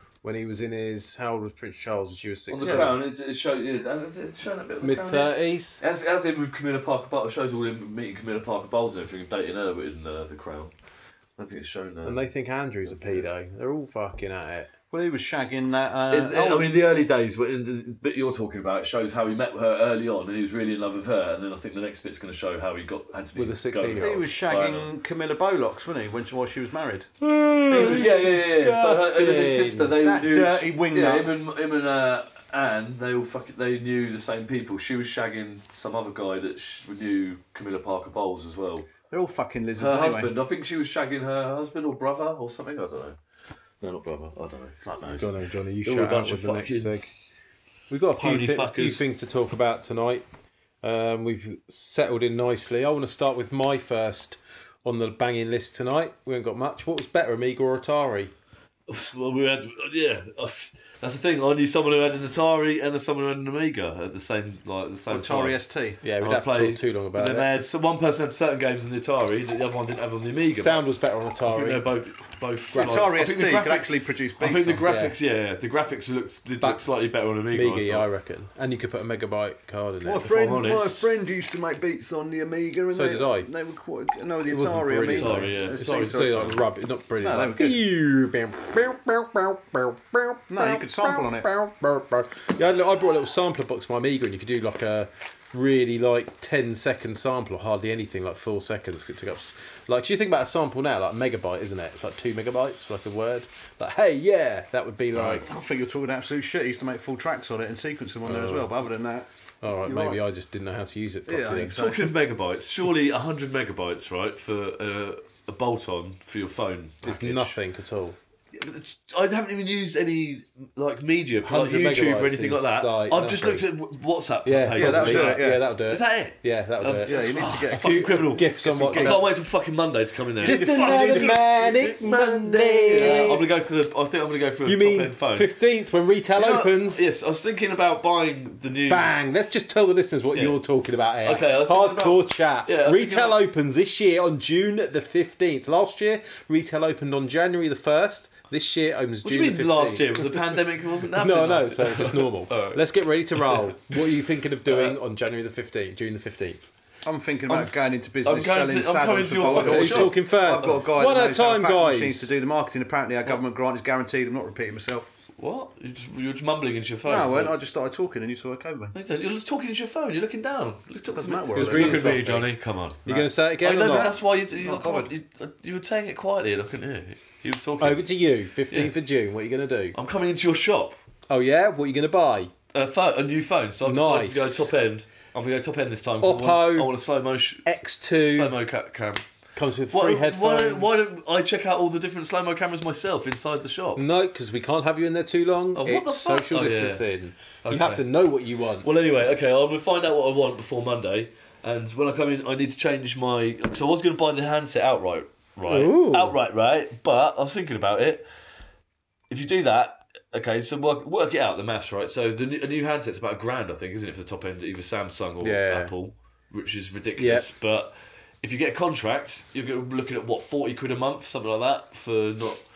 when he was in his. How old was Prince Charles when she was On the 16? crown, it's, it's, show, it's, it's showing a bit of the Mid crown here. 30s? As, as in with Camilla Parker Bowles, shows all him meeting Camilla Parker Bowles and everything, dating her in uh, The Crown. I think it's shown uh, there. And they think Andrew's a pedo. They're all fucking at it. Well, he was shagging that. Uh, In- in- I mean, the early days, but in the bit you're talking about shows how he met her early on, and he was really in love with her. And then I think the next bit's going to show how he got had to be With a going 16-year-old. he was shagging Camilla Bolocks, wasn't he, when she, while she was married? Hmm. Yeah, yeah, yeah. yeah. So her, him and his Disgusting. sister, they That knew. dirty wingnut. Yeah, him and him and uh, Anne, they all fucking they knew the same people. She was shagging some other guy that sh- knew Camilla Parker Bowles as well. They're all fucking lizards. Her anyway. husband, I think she was shagging her husband or brother or something. I don't know. No, not brother. I don't know. Flat nose. Go on then, oh, Johnny, you You're shout a bunch out with of the next fucking thing. We've got a few, horny thi- fuckers. few things to talk about tonight. Um, we've settled in nicely. I want to start with my first on the banging list tonight. We haven't got much. What was better, Amiga or Atari? Well, we had yeah. That's the thing. I knew someone who had an Atari and someone who had an Amiga at the same like the same time. Atari ST. Yeah, we I don't have to Oh, played- talk too long about Then they it. had so one person had certain games on the Atari that the other one didn't have on the Amiga. Sound was better on I think they're Atari. both both. like- Atari I think ST the could graphics- actually produce I beats. think the on. graphics, yeah, yeah, the graphics looked did look Back- slightly better on Amiga. Amiga, yeah, I I thought. reckon. And you could put a megabyte card in My it. friend- friend, I'm my honest- my friend used to make beats on the Amiga, and So they, they- did I. They were quite no the It wasn't Atari. brilliant, Atari, Amiga. yeah. It's Sorry, just- So like rub, not brilliant. No, they were like, good. "Ew, bam, bam, bam, bam, bam, bam, No, you bam, could sample on it. bam, bam, bam." Yeah, I had a- I brought a little sampler box, my Amiga, and you could do like a really like 10 second sample or hardly anything, like four seconds. 'cause It took up s- like, do you think about a sample now, like megabyte, isn't it? It's like two megabytes for like a word. Like, hey, yeah, that would be like, I think you're talking absolute shit. He used to make full tracks on it and sequence them on there as Uh, well. But other than that, all right, You're maybe right. I just didn't know how to use it. Yeah, I Properly. think so. Talking of megabytes, surely hundred megabytes, right, for uh, a bolt-on for your phone. It's package. nothing at all. Yeah, but it's- I haven't even used any like media, like 100 YouTube or megabytes anything like is, that. like, I've just looked nothing. at w- WhatsApp. Yeah, page. Yeah, that'll do it, yeah. yeah, that'll do it. Is that it? Yeah, that'll do it. yeah, you need to get a few fucking criminal. gifts on I WhatsApp. can't wait till fucking Monday to come in there. You fucking idiot. manic Uh, Monday. I'm gonna go for the. I think I'm gonna go for a you top mean end phone. fifteenth when retail You know, opens? Yes, I was thinking about buying the new. Bang! Let's just tell the listeners what Yeah. you're talking about here. Okay, I was thinking Hardcore about- chat. Yeah, I was retail thinking opens this year on June the 15th. Last year, retail opened on January the 1st. This year opens What do June you mean the 15th. last year? The pandemic wasn't that. No, I big know, last so year. it's just normal. All right. Uh, Let's get ready to roll. What are you thinking of doing on January the 15th, June the 15th? I'm thinking about going into I'm business going selling to- I'm coming saddles to to your bolt fucking on Who's shop. shops. talking first? I've got a guy One that at a knows how time, fact guys. machines to do the marketing. Apparently, our government grant is guaranteed. I'm not repeating myself. What? You just, you were just mumbling into your phone. No, I so- weren't. I just started talking, and you saw it over. No, you don't. You're just talking into your phone. You're looking down. Look, talk to Doesn't me. matter where I Look live. at me, Johnny. Come on. You're going to say it I again? know, or but not? that's why you, you, Not can't, you, you were saying it quietly and I couldn't hear you. You were talking. Over to you, 15th of June. What are you going to do? I'm coming into your shop. Oh, yeah? What are you going to buy? A, phone, a new phone, so I've Nice. decided to go top end. I'm going to go top end this time. I want Oppo. a, I want a slow motion. Slow X2 mo ca- cam. comes with Why, free why, headphones. don't, why don't I check out all the different slow mo cameras myself inside the shop? No, because we can't have you in there too long. Oh, what it's the fuck? social Oh, yeah. distancing. Okay. You have to know what you want. Well, anyway, okay, I'm gonna find out what I want before Monday, and when I come in, I need to change my. Because I was gonna buy the handset outright, right? Ooh. Outright, right? But I was thinking about it. If you do that, okay, so work work it out the maths, right? So the new, a new handset's about a grand, I think, isn't it, for the top end, either Samsung or Yeah. Apple, which is ridiculous, but. If you get a contract, you're gonna be looking at what forty quid a month, something like that, for not